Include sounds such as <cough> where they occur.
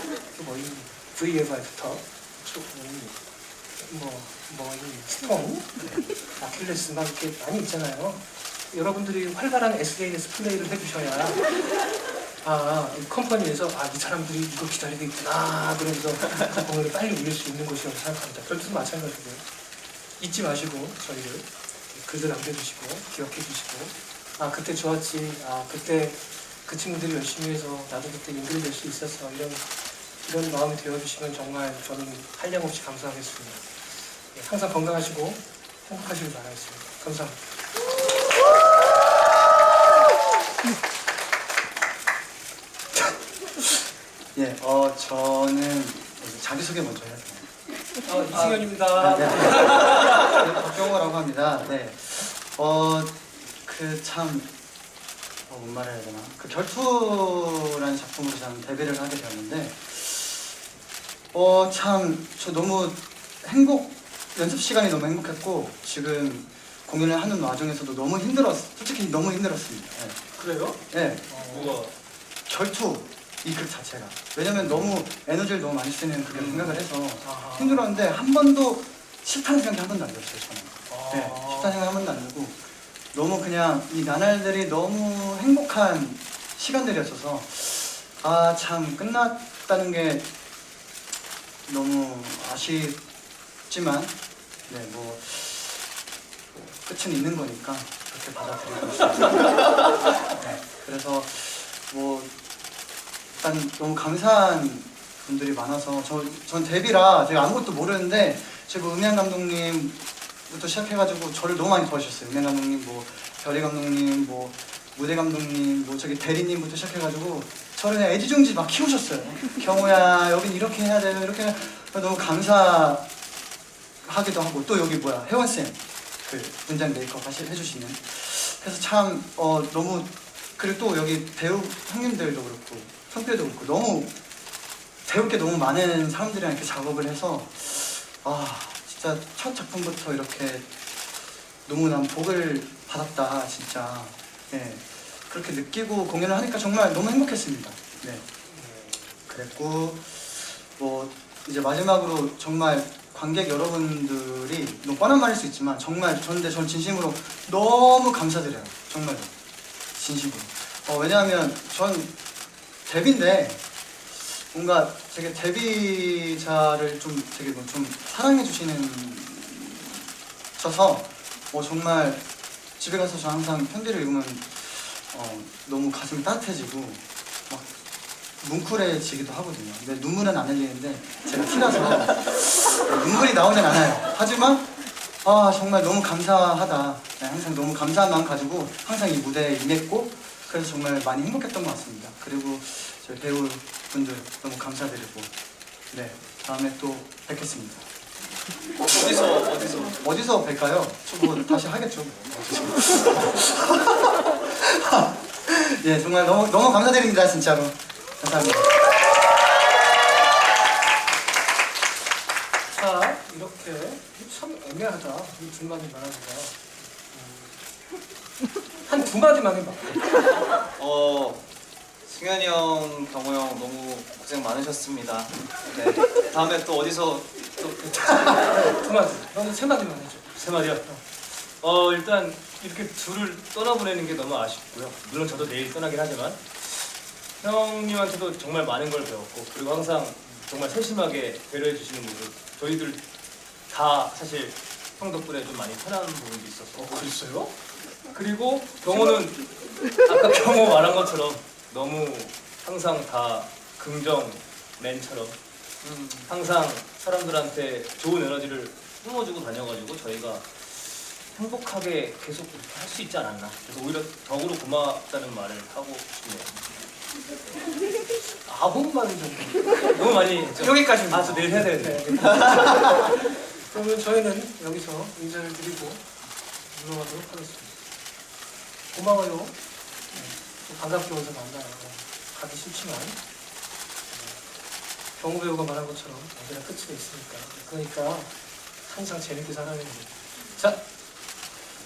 V에버 애프터, 뭐, 뭐이 스톤, 아킬레스 막 이렇게 많이 있잖아요. 여러분들이 활발한 SNS 플레이를 해주셔야 아, 이 컴퍼니에서 아, 이 사람들이 이거 기다리고 있구나 그러면서 그 공연을 빨리 올릴 수 있는 것이라고 생각합니다. 별도도 마찬가지고요. 잊지 마시고 저희를 글들 남겨주시고 기억해 주시고 아 그때 좋았지 아 그때 그 친구들이 열심히 해서 나도 그때 인글이 될 수 있었어 이런 이런 마음이 되어주시면 정말 저는 한량없이 감사하겠습니다. 예, 항상 건강하시고 행복하시길 바라겠습니다. 감사합니다. <laughs> 예, 어 저는 자기 소개 먼저 해야 돼요. 어, 이승현입니다. 아, 네. 네, 박경호라고 합니다. 네. 어, 그 참, 어, 뭔 말을 해야 되나. 그 결투라는 작품으로 저는 데뷔를 하게 되었는데, 어, 참, 저 너무 행복, 연습 시간이 너무 행복했고, 지금 공연을 하는 와중에서도 너무 힘들었, 솔직히 너무 힘들었습니다. 그래요? 네. 네. 어, 뭐가 결투, 이 극 자체가. 왜냐면 너무 에너지를 너무 많이 쓰는 그런 생각을 해서 아하. 힘들었는데, 한 번도 싫다는 생각이 한 번도 안 들었어요, 저는. 아. 네, 식단 생각 한 번도 안 들고 너무 그냥 이 나날들이 너무 행복한 시간들이었어서 아 참 끝났다는 게 너무 아쉽지만 네뭐 끝은 있는 거니까 그렇게 받아들이고 있습니다. 네, 그래서 뭐 일단 너무 감사한 분들이 많아서 저, 전 데뷔라 제가 아무것도 모르는데 제가 음향 감독님부터 시작해가지고 저를 너무 많이 도와주셨어요. 음향 감독님, 뭐 별이 감독님, 뭐 무대 감독님, 뭐 저기 대리님부터 시작해가지고 저를 그냥 애지중지 막 키우셨어요. 경호야 여긴 이렇게 해야 돼요. 이렇게 너무 감사하기도 하고 또 여기 뭐야 혜원 쌤, 그 분장 메이크업 하시 해주시는. 그래서 참 어, 너무 그리고 또 여기 배우 형님들도 그렇고 선배도 그렇고 너무 배울 게 너무 많은 사람들이랑 이렇게 작업을 해서 아 진짜 첫 작품부터 이렇게 너무 난 복을 받았다 진짜. 네 그렇게 느끼고 공연을 하니까 정말 너무 행복했습니다. 네. 그랬고 뭐 이제 마지막으로 정말 관객 여러분들이 너무 뻔한 말일 수 있지만 정말 저는데 전 진심으로 너무 감사드려요. 정말로. 진심으로. 어, 왜냐하면 전 데뷔인데 뭔가 되게 데뷔자를 좀 되게 뭐 좀 사랑해 주시는 셔서 어 정말 집에 가서 저 항상 편지를 읽으면 어 너무 가슴이 따뜻해지고 막 뭉클해지기도 하거든요. 근데 눈물은 안 흘리는데 제가 티라서 <laughs> 눈물이 나오진 않아요. 하지만 아 정말 너무 감사하다. 네, 항상 너무 감사한 마음 가지고 항상 이 무대에 임했고 그래서 정말 많이 행복했던 것 같습니다. 그리고 저희 배우분들 너무 감사드리고 네 다음에 또 뵙겠습니다. 어디서 어디서 어디서 뵐까요? 저뭐 다시 하겠죠. <laughs> 예 정말 너무 너무 감사드립니다 진짜로 감사합니다. 자, 이렇게 참 애매하다. 이두 마디 말하기가. 한두 마디만 해봐. 어 승현이 형, 경호 형 너무 고생 많으셨습니다. 네 다음에 또 어디서 또두 마디. 너는 세 마디만 해줘. 세 마디요. 어 일단 이렇게 둘을 떠나보내는 게 너무 아쉽고요. 물론 저도 내일 떠나긴 하지만 형님한테도 정말 많은 걸 배웠고 그리고 항상 정말 세심하게 배려해 주시는 모습 저희들 다 사실 형 덕분에 좀 많이 편한 부분도 있었고 글쎄요? 그리고 경호는 아까 경호 말한 것처럼 너무 항상 다 긍정맨처럼 음, 항상 사람들한테 좋은 에너지를 뿜어주고 다녀가지고 저희가 행복하게 계속 할 수 있지 않았나. 그래서 오히려 더욱으로 고맙다는 말을 하고 싶네요. 아홉 마디 정도. 너무 많이 했죠. 여기까지입니다. 아, 저 내일 해야 되는데. 네. <laughs> 그러면 저희는 여기서 인사를 드리고 물러가도록 하겠습니다. 고마워요. 네, 또 반갑게 오서 만나요. 가기 싫지만 네, 경우 배우가 말한 것처럼 언제나 끝이 있으니까 그러니까 항상 재밌게 살아야 됩니다. 자,